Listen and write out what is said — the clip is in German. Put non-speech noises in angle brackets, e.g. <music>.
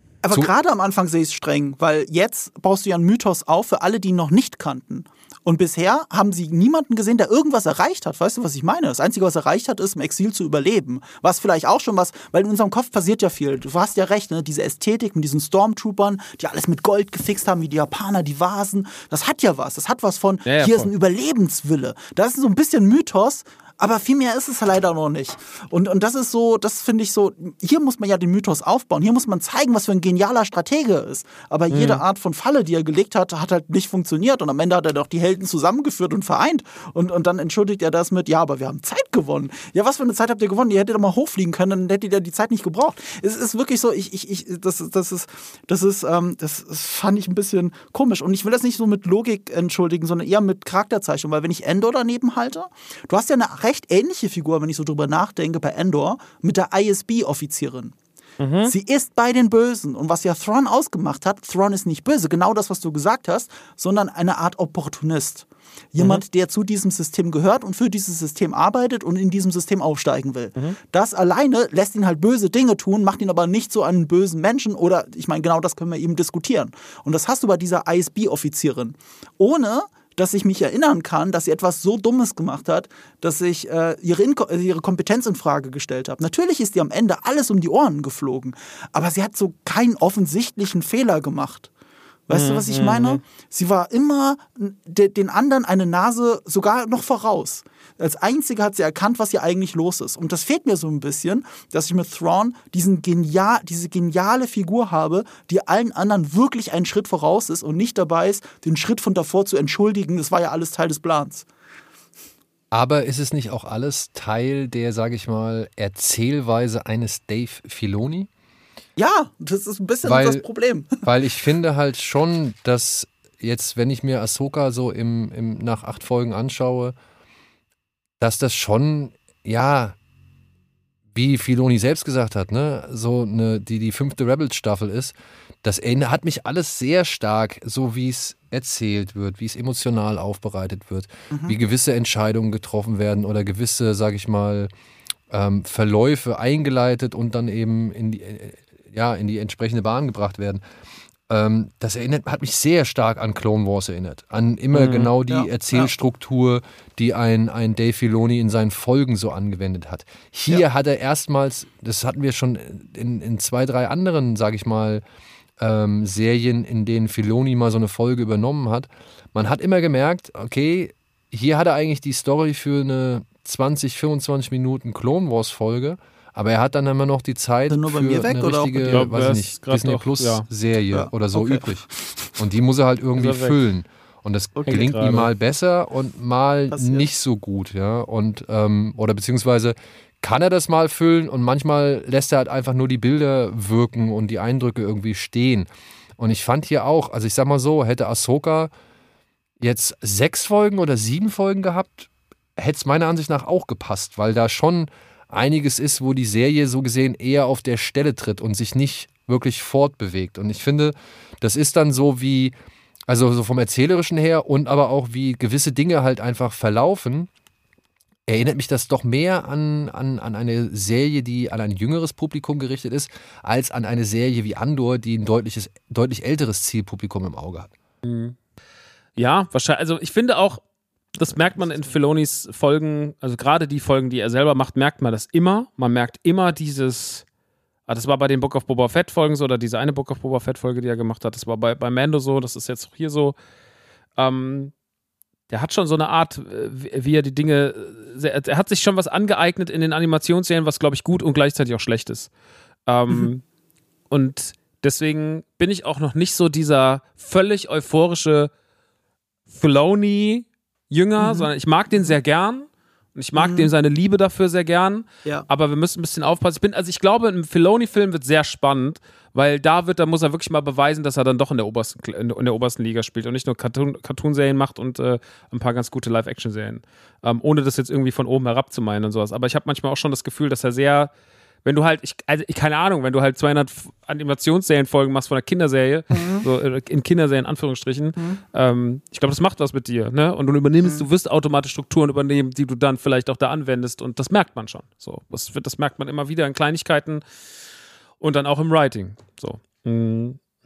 Aber gerade am Anfang sehe ich es streng, weil jetzt baust du ja einen Mythos auf für alle, die ihn noch nicht kannten. Und bisher haben sie niemanden gesehen, der irgendwas erreicht hat. Weißt du, was ich meine? Das Einzige, was erreicht hat, ist im Exil zu überleben. Was vielleicht auch schon was, weil in unserem Kopf passiert ja viel. Du hast ja recht, ne? Diese Ästhetik mit diesen Stormtroopern, die alles mit Gold gefixt haben, wie die Japaner, die Vasen. Das hat ja was. Das hat was von, ja, ja, hier voll. ist ein Überlebenswille. Das ist so ein bisschen Mythos, aber viel mehr ist es leider noch nicht. Und, und das ist so, das finde ich so, hier muss man ja den Mythos aufbauen. Hier muss man zeigen, was für ein genialer Stratege er ist. Aber mhm. jede Art von Falle, die er gelegt hat, hat halt nicht funktioniert. Und am Ende hat er doch die Helden zusammengeführt und vereint. Und, und dann entschuldigt er das mit, ja, aber wir haben Zeit gewonnen. Ja, was für eine Zeit habt ihr gewonnen? Ihr hättet doch mal hochfliegen können, dann hättet ihr die Zeit nicht gebraucht. Es ist wirklich so, ich, ich, ich, das, das ist, das ist, ähm, das, fand ich ein bisschen komisch. Und ich will das nicht so mit Logik entschuldigen, sondern eher mit Charakterzeichnung. Weil wenn ich Endor daneben halte, du hast ja eine recht ähnliche Figur, wenn ich so drüber nachdenke, bei Endor, mit der ISB-Offizierin. Mhm. Sie ist bei den Bösen. Und was ja Thrawn ausgemacht hat, Thrawn ist nicht böse, genau das, was du gesagt hast, sondern eine Art Opportunist. Jemand, mhm. der zu diesem System gehört und für dieses System arbeitet und in diesem System aufsteigen will. Mhm. Das alleine lässt ihn halt böse Dinge tun, macht ihn aber nicht so einen bösen Menschen oder, ich meine, genau das können wir eben diskutieren. Und das hast du bei dieser ISB-Offizierin. Ohne dass ich mich erinnern kann, dass sie etwas so Dummes gemacht hat, dass ich äh, ihre, Inko äh, ihre Kompetenz in Frage gestellt habe. Natürlich ist ihr am Ende alles um die Ohren geflogen, aber sie hat so keinen offensichtlichen Fehler gemacht. Weißt du, was ich mhm, meine? Mhm. Sie war immer den anderen eine Nase sogar noch voraus. Als einzige hat sie erkannt, was hier eigentlich los ist. Und das fehlt mir so ein bisschen, dass ich mit Thrawn diesen genial, diese geniale Figur habe, die allen anderen wirklich einen Schritt voraus ist und nicht dabei ist, den Schritt von davor zu entschuldigen. Das war ja alles Teil des Plans. Aber ist es nicht auch alles Teil der, sage ich mal, Erzählweise eines Dave Filoni? Ja, das ist ein bisschen weil, das Problem. <laughs> Weil ich finde halt schon, dass jetzt, wenn ich mir Ahsoka so im, im, nach acht Folgen anschaue, dass das schon, ja, wie Filoni selbst gesagt hat, ne, so eine, die, die fünfte Rebels-Staffel ist, das hat mich alles sehr stark, so wie es erzählt wird, wie es emotional aufbereitet wird, mhm. wie gewisse Entscheidungen getroffen werden oder gewisse, sag ich mal, ähm, Verläufe eingeleitet und dann eben in die, ja, in die entsprechende Bahn gebracht werden. Ähm, das erinnert, hat mich sehr stark an Clone Wars erinnert. An immer mhm, genau die ja, Erzählstruktur, ja. die ein, ein Dave Filoni in seinen Folgen so angewendet hat. Hier ja. hat er erstmals, das hatten wir schon in, in zwei, drei anderen, sage ich mal, ähm, Serien, in denen Filoni mal so eine Folge übernommen hat. Man hat immer gemerkt, okay, hier hat er eigentlich die Story für eine 20, 25 Minuten Clone Wars Folge aber er hat dann immer noch die Zeit für eine richtige, glaub, weiß ich nicht, Disney Plus ja. Serie ja. oder so okay. übrig. Und die muss er halt irgendwie er füllen. Und das okay, gelingt ihm mal besser und mal Passiert. nicht so gut, ja. Und ähm, oder beziehungsweise kann er das mal füllen und manchmal lässt er halt einfach nur die Bilder wirken und die Eindrücke irgendwie stehen. Und ich fand hier auch, also ich sag mal so, hätte Ahsoka jetzt sechs Folgen oder sieben Folgen gehabt, hätte es meiner Ansicht nach auch gepasst, weil da schon einiges ist, wo die Serie so gesehen eher auf der Stelle tritt und sich nicht wirklich fortbewegt. Und ich finde, das ist dann so wie, also so vom Erzählerischen her und aber auch wie gewisse Dinge halt einfach verlaufen. erinnert mich das doch mehr an, an, an eine Serie, die an ein jüngeres Publikum gerichtet ist, als an eine Serie wie Andor, die ein deutliches, deutlich älteres Zielpublikum im Auge hat. Ja, wahrscheinlich. Also ich finde auch, das merkt man in Filonis Folgen, also gerade die Folgen, die er selber macht, merkt man das immer. Man merkt immer dieses, ah, das war bei den Book of Boba Fett Folgen so, oder diese eine Book of Boba Fett Folge, die er gemacht hat, das war bei, bei Mando so, das ist jetzt hier so. Ähm, der hat schon so eine Art, äh, wie er die Dinge, äh, er hat sich schon was angeeignet in den Animationsserien, was glaube ich gut und gleichzeitig auch schlecht ist. Ähm, mhm. Und deswegen bin ich auch noch nicht so dieser völlig euphorische Filoni-Jünger, mhm. sondern ich mag den sehr gern. Und ich mag mhm. dem seine Liebe dafür sehr gern. Ja. Aber wir müssen ein bisschen aufpassen. Ich bin, also ich glaube, ein Filoni-Film wird sehr spannend, weil da wird, da muss er wirklich mal beweisen, dass er dann doch in der obersten, in der obersten Liga spielt und nicht nur Cartoon, Cartoon-Serien macht und äh, ein paar ganz gute Live-Action-Serien. Ähm, ohne das jetzt irgendwie von oben herab zu meinen und sowas. Aber ich habe manchmal auch schon das Gefühl, dass er sehr wenn du halt, ich, also keine Ahnung, wenn du halt 200 Animationsserienfolgen machst von einer Kinderserie, mhm. so äh, in Kinderserien, Anführungsstrichen, mhm. ähm, ich glaube, das macht was mit dir, ne? Und du übernimmst, mhm. du wirst automatisch Strukturen übernehmen, die du dann vielleicht auch da anwendest und das merkt man schon. So, das, das merkt man immer wieder in Kleinigkeiten und dann auch im Writing. So. Mhm.